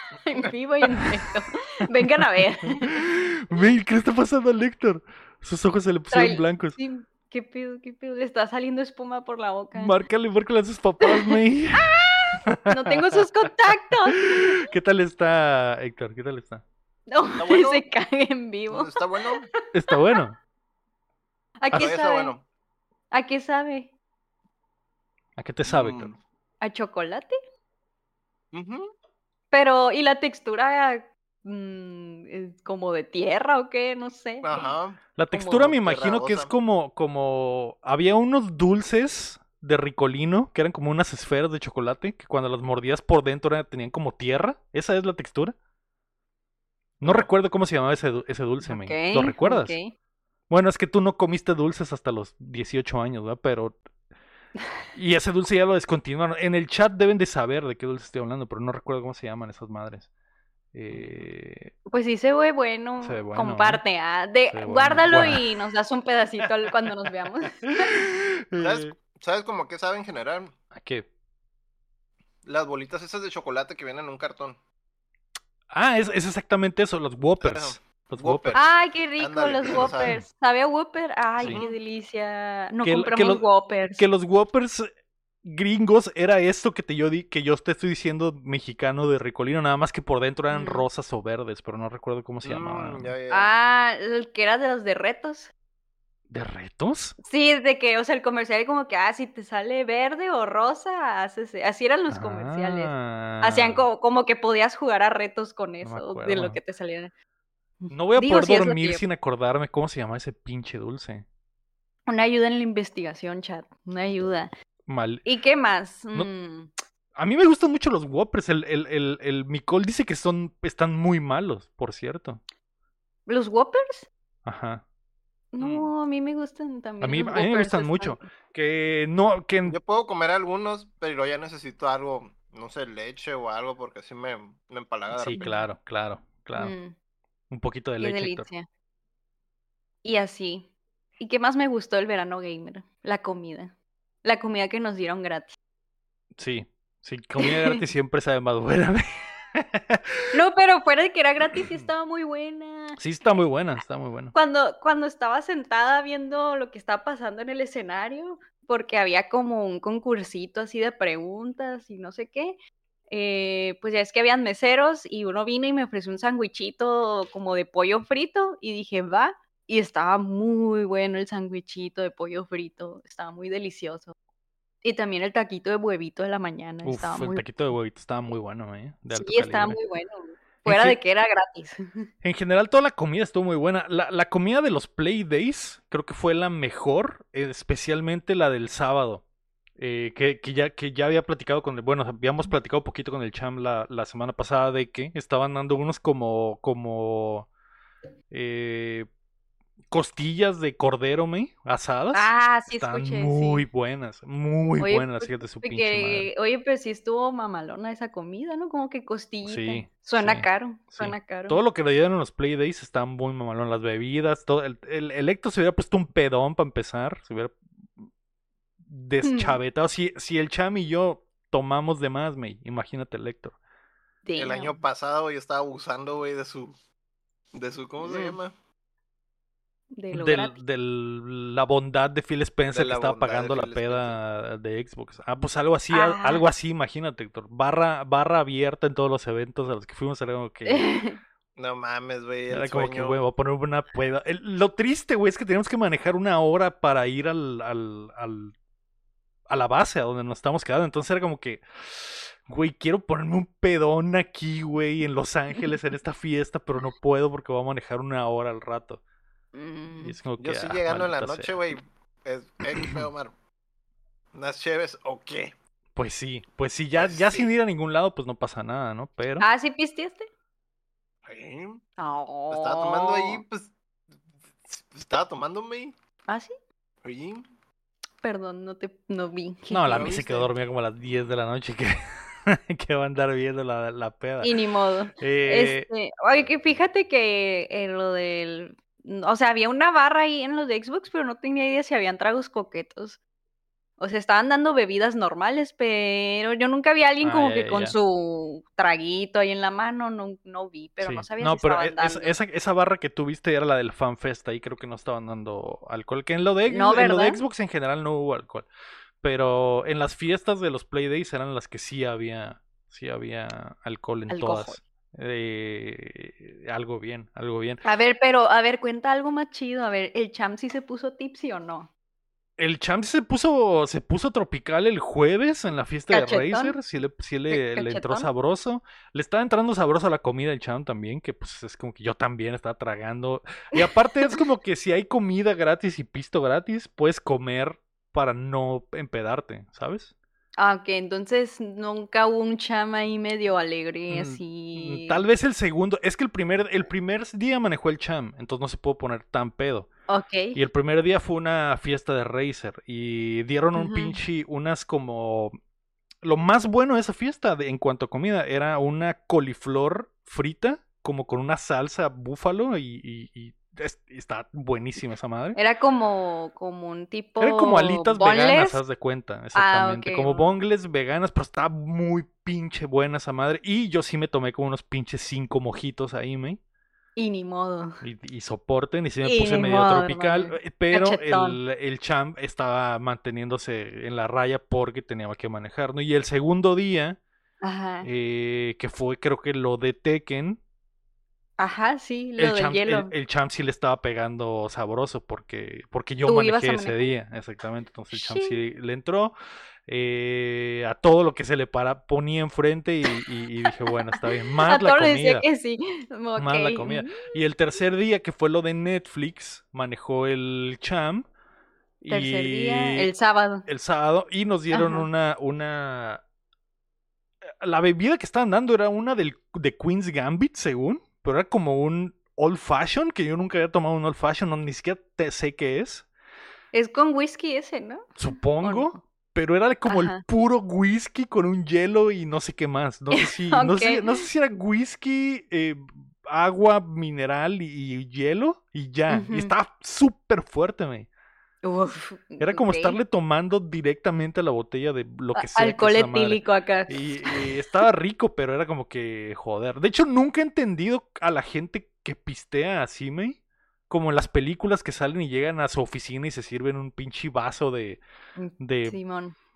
En vivo y en directo. Vengan a ver. Ve, ¿qué le está pasando al Héctor? Sus ojos se le pusieron blancos. Sí, qué pedo, qué pedo. Le está saliendo espuma por la boca. Márcale, márcale a sus papás, May. No tengo sus contactos. ¿Qué tal está, Héctor? ¿Qué tal está? No, ¿Está bueno? se cae en vivo. ¿Está bueno? Está bueno. ¿A qué está sabe? bueno. ¿A qué sabe? ¿A qué te sabe, Mm, Héctor? ¿A chocolate? ujú. Pero, ¿y la textura mm, es como de tierra o qué? No sé. Ajá. La textura me imagino que es como, como... Había unos dulces de ricolino que eran como unas esferas de chocolate que cuando las mordías por dentro tenían como tierra. ¿Esa es la textura? No recuerdo cómo se llamaba ese, ese dulce, men. ¿Lo recuerdas? Bueno, es que tú no comiste dulces hasta los 18 años, ¿verdad? Pero... Y ese dulce ya lo descontinuaron. En el chat deben de saber de qué dulce estoy hablando, pero no recuerdo cómo se llaman esas madres. Eh... Pues sí se ve bueno. Se ve bueno, ¿eh? Comparte, ah, de, Se ve bueno. guárdalo Bueno. y nos das un pedacito cuando nos veamos. ¿Sabes, eh, ¿Sabes cómo que sabe en general? ¿A qué? Las bolitas esas de chocolate que vienen en un cartón. Ah, es, es exactamente eso, los Whoppers. Los Whopper. Ay, qué rico los sabe. Whoppers. ¿Sabe a Whopper? Ay, Sí. qué delicia. No Que que compramos los- Whoppers. Que los Whoppers gringos era esto que te yo di, que yo te estoy diciendo mexicano de Ricolino, nada más que por dentro eran Mm. rosas o verdes, pero no recuerdo cómo se Mm, llamaban. ya, ya. Ah, el que era de los de retos. ¿De retos? Sí, de que, o sea, el comercial como que, ah, si te sale verde o rosa, haces, así eran los comerciales. Hacían Ah. como, como que podías jugar a retos con eso, de lo que te saliera. No voy a Digo, poder si dormir sin acordarme cómo se llama ese pinche dulce. Una ayuda en la investigación, chat. Una ayuda. Mal. ¿Y qué más? No- Mm, A mí me gustan mucho los Whoppers. El, el, el, el Micol dice que son, están muy malos, por cierto. ¿Los Whoppers? Ajá. No, a mí me gustan también. A mí- a mí me gustan mucho. Que no, que Yo puedo comer algunos, pero ya necesito algo, no sé, leche o algo, porque así me, me empalaga. Sí, claro, claro, claro. Mm, Un poquito de qué leche. Delicia. Y así. ¿Y qué más me gustó del verano gamer? La comida. La comida que nos dieron gratis. Sí, sí, comida gratis siempre sabe más buena. No, pero fuera de que era gratis, sí estaba muy buena. Sí, está muy buena, está muy buena. Cuando, cuando estaba sentada viendo lo que estaba pasando en el escenario, porque había como un concursito así de preguntas y no sé qué, eh, pues ya es que habían meseros y uno vino y me ofreció un sandwichito como de pollo frito y dije, va, y estaba muy bueno el sandwichito de pollo frito, estaba muy delicioso. Y también el taquito de huevito de la mañana, Uf, estaba el muy taquito de huevito estaba muy bueno, ¿eh? De alto Sí, estaba muy bueno. Fuera de que era gratis. En general, toda la comida estuvo muy buena. La, la comida de los Play Days creo que fue la mejor, especialmente la del sábado. eh, que, que ya, que ya había platicado con el. Bueno, habíamos platicado un poquito con el Cham la, la semana pasada de que estaban dando unos como. como. eh, costillas de cordero, me, asadas. Ah, sí, Están escuché. muy sí. buenas, muy Oye, buenas, pues, de su pinche madre. oye, pero sí estuvo mamalona esa comida, ¿no? Como que costillita. Sí, Suena sí, caro, sí. suena caro. Todo lo que le dieron en los Play Days está muy mamalón. Las bebidas, todo. El, el, el Héctor se hubiera puesto un pedón para empezar. Se hubiera deschavetado. Si, si el Cham y yo tomamos de más, me imagínate el Héctor. El año pasado yo estaba abusando, güey, de su. De su. ¿Cómo se llama? De lo Del, la bondad de Phil Spencer De que estaba pagando la Phil peda de Xbox. Ah, pues algo así, Ah. algo así, imagínate, Héctor. Barra, barra abierta en todos los eventos a los que fuimos. Era como que. No mames, güey. Era como que, güey, voy a poner una peda. El- lo triste, güey, es que teníamos que manejar una hora para ir al, al, al- a la base, a donde nos estábamos quedando. Entonces era como que, güey, quiero ponerme un pedón aquí, güey, en Los Ángeles, en esta fiesta, pero no puedo porque voy a manejar una hora al rato. Mm, Y es como Yo sí ah, llegando en la noche, güey. Es, eh, ¿qué pedo, Omar? ¿Unas cheves o qué? Pues sí, pues sí, ya, Pues ya sí. sin ir a ningún lado, pues no pasa nada, ¿no? Pero. Ah, ¿sí pisteaste? Sí, Oh. Estaba tomando ahí, pues. Estaba tomándome. Ah, sí. Oye, Perdón, no te no vi. no, la ¿lo mí se viste? quedó dormida como a las 10 de la noche que, que va a andar viendo la, la peda. Y ni modo. Eh, Este, oye, que fíjate que en lo del, o sea, había una barra ahí en los de Xbox, pero no tenía idea si habían tragos coquetos. O sea, estaban dando bebidas normales, pero yo nunca vi a alguien Ah, como que ya, con ya. su traguito ahí en la mano, no, no vi, pero no sabía No, si pero estaban e- esa, dando. esa, esa barra que tuviste era la del FanFest, ahí creo que no estaban dando alcohol, que en lo de, No, en lo de ¿verdad? Xbox en general no hubo alcohol, pero en las fiestas de los Playdays eran las que sí había, sí había alcohol en Alcohol. todas. Eh, algo bien, algo bien. A ver, pero, a ver, cuenta algo más chido. A ver, ¿el Cham sí se puso tipsy o no? El champ se puso, se puso tropical el jueves en la fiesta de. Razer, sí le, sí le, le entró sabroso. Le estaba entrando sabroso a la comida el champ también, que pues es como que yo también estaba tragando. Y aparte es como que si hay comida gratis y pisto gratis, puedes comer para no empedarte, ¿sabes? Ah, ok, entonces nunca hubo un Cham ahí medio alegre, Mm, así. Tal vez el segundo, es que el primer, el primer día manejó el champ, entonces no se pudo poner tan pedo. Ok. Y el primer día fue una fiesta de Razer y dieron un Ujú. pinche, unas como... Lo más bueno de esa fiesta de- en cuanto a comida era una coliflor frita, como con una salsa búfalo y, y- y es- está buenísima esa madre. Era como, como un tipo. Era como alitas boneless. veganas, haz de cuenta, exactamente. ok, como bongles veganas, pero está muy pinche buena esa madre. Y yo sí me tomé como unos pinches cinco mojitos ahí, me. Y ni modo. Y, y soporten, y sí me Y puse medio modo, tropical, hermano. eh, pero el, el champ estaba manteniéndose en la raya porque tenía que manejar, ¿no? Y el segundo día, Ajá. eh, que fue creo que lo de Tekken, Ajá, sí, lo el del champ, el, hielo. el champ sí le estaba pegando sabroso porque, porque yo Tú manejé ese día, exactamente, entonces el champ Sí. sí le entró eh, a todo lo que se le para, ponía enfrente y, y- y dije, bueno, está bien, A más la todo le decía comida. que sí. Más la comida. mm. Y el tercer día, que fue lo de Netflix, manejó el champ. Tercer y día, el sábado. el sábado. Y nos dieron Ajá. una, una. La bebida que estaban dando era una del, de Queen's Gambit, según. Pero era como un old fashion, que yo nunca había tomado un old fashion, no, ni siquiera te sé qué es. Es con whisky ese, ¿no? Supongo. no? Pero era como el puro whisky con un hielo y no sé qué más. No sé si, no sé, Ok. no sé si era whisky, eh, agua mineral y, y hielo y ya. Y estaba súper fuerte, güey. Uf, Era como estarle tomando directamente a la botella de lo que sea. Alcohol etílico acá. Y, y estaba rico, pero era como que joder. De hecho, nunca he entendido a la gente que pistea así, me. Como en las películas que salen y llegan a su oficina y se sirven un pinche vaso de. de Simón.